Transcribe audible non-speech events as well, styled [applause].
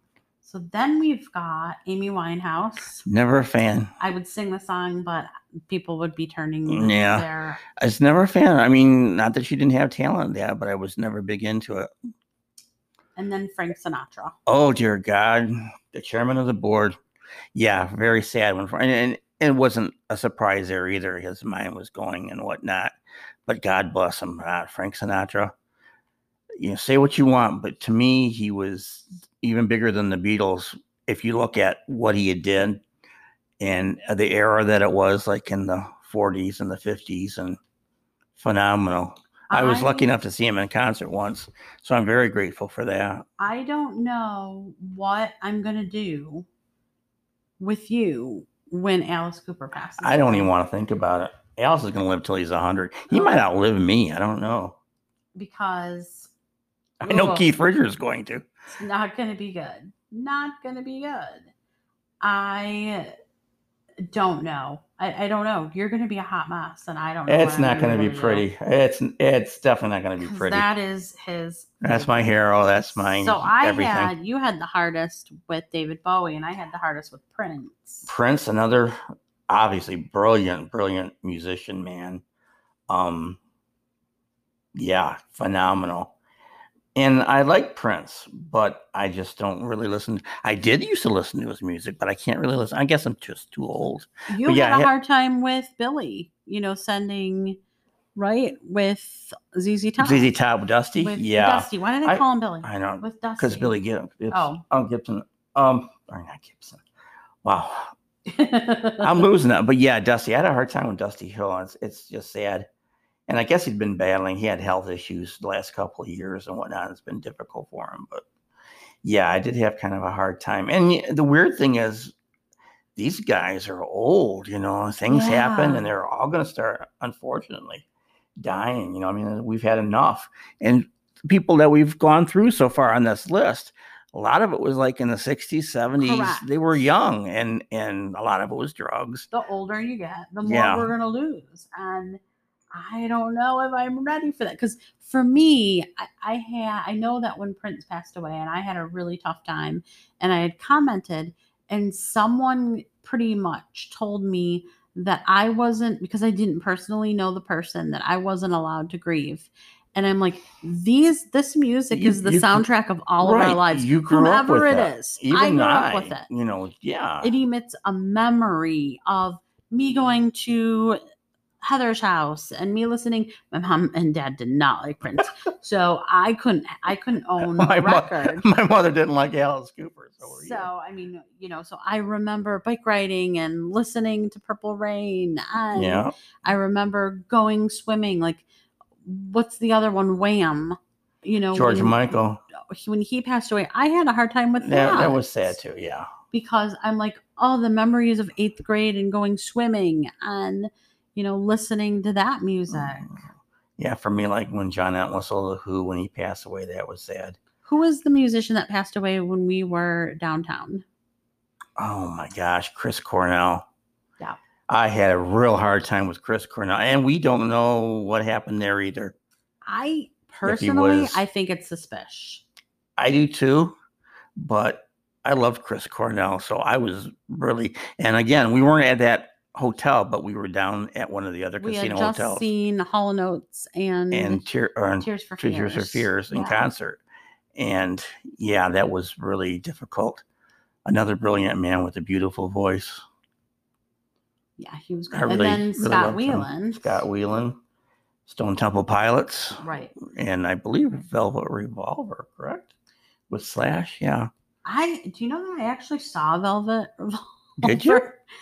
so then we've got amy winehouse never a fan. I would sing the song, but people would be turning Yeah. their I was never a fan. I mean, not that she didn't have talent, yeah, but I was never big into it. and then Frank Sinatra. Oh dear God, the chairman of the board. Yeah, very sad one for and, and it wasn't a surprise there either. His mind was going and whatnot. But God bless him, uh, Frank Sinatra. You know, say what you want, but to me, he was even bigger than the Beatles. If you look at what he had did and the era that it was, like in the 40s and the 50s, and phenomenal. I was lucky enough to see him in concert once, so I'm very grateful for that. I don't know what I'm gonna do with you when Alice Cooper passes. I don't away. even want to think about it. Alice is going to live till he's 100. He might outlive me. I don't know. because I know Ugh. Keith Richards is going to. it's not gonna be good. Not gonna be good. I don't know. I, I don't know. You're gonna be a hot mess, and I don't. know It's what not I'm going to be do. pretty. It's it's definitely not going to be 'Cause pretty. That is his. That's my favorite. hero. That's mine. So I everything. had you had the hardest with David Bowie, and I had the hardest with Prince. Prince, another obviously brilliant, brilliant musician, man. Um, yeah, phenomenal. And I like Prince, but I just don't really listen. I did used to listen to his music, but I can't really listen. I guess I'm just too old. You But had yeah, I a had- hard time with Billy, you know, sending right with ZZ Top. ZZ Top, Dusty, With yeah, Dusty. Why did I, I- call him Billy? I know [laughs] with Dusty. because Billy Gib- Gibbs, Oh. oh Gibson, um, or not Gibson. Wow, I'm losing that. But yeah, Dusty, I had a hard time with Dusty Hill. It's, it's just sad. And I guess he'd been battling. He had health issues the last couple of years and whatnot. It's been difficult for him. But yeah, I did have kind of a hard time. And the weird thing is, these guys are old, you know, things happen Yeah. and they're all going to start, unfortunately, dying. You know, I mean, we've had enough. And people that we've gone through so far on this list, a lot of it was like in the 60s, 70s. Correct. They were young and and a lot of it was drugs. the older you get, the more Yeah. we're going to lose. And I don't know if I'm ready for that. Because for me, I, I had I know that when Prince passed away, and I had a really tough time, and I had commented, and someone pretty much told me that I wasn't because I didn't personally know the person that I wasn't allowed to grieve. And I'm like, these this music You- is the you- soundtrack of all of Right, our lives. You grew up Whomever with it that. is, Even I grew up with it You know, yeah. it emits a memory of me going to Heather's house and me listening. My mom and dad did not like [laughs] Prince, so I couldn't. I couldn't own [laughs] my, the mo- record. [laughs] my mother didn't like Alice Cooper. So, were you. So I mean, you know, so I remember bike riding and listening to Purple Rain. And yeah. I remember going swimming. Like, what's the other one? Wham. You know, George when, Michael. when he passed away, I had a hard time with That, that. that was sad too. Yeah. because I'm like, oh, the memories of eighth grade and going swimming and, you know, listening to that music. Mm. Yeah. For me, like when John Entwistle, The Who, when he passed away, that was sad. Who was the musician that passed away when we were downtown? Oh my gosh. Chris Cornell. Yeah. I had a real hard time with Chris Cornell. And we don't know what happened there either. I personally, was- I think it's suspicious. I do too, but I loved Chris Cornell, so I was really. And again, we weren't at that hotel, but we were down at one of the other We had casino just hotels seen Hall and Oates and, and tear or and Tears for Fears. Tears for Fears in Yeah. concert, and yeah, that was really difficult. Another brilliant man with a beautiful voice, Yeah, he was great. I and really- then really Scott loved him. Whelan. Scott Whelan, Stone Temple Pilots, Right. and I believe Velvet Revolver, correct? With Slash, yeah. I do you know that I actually saw Velvet Revolver? Did you? [laughs]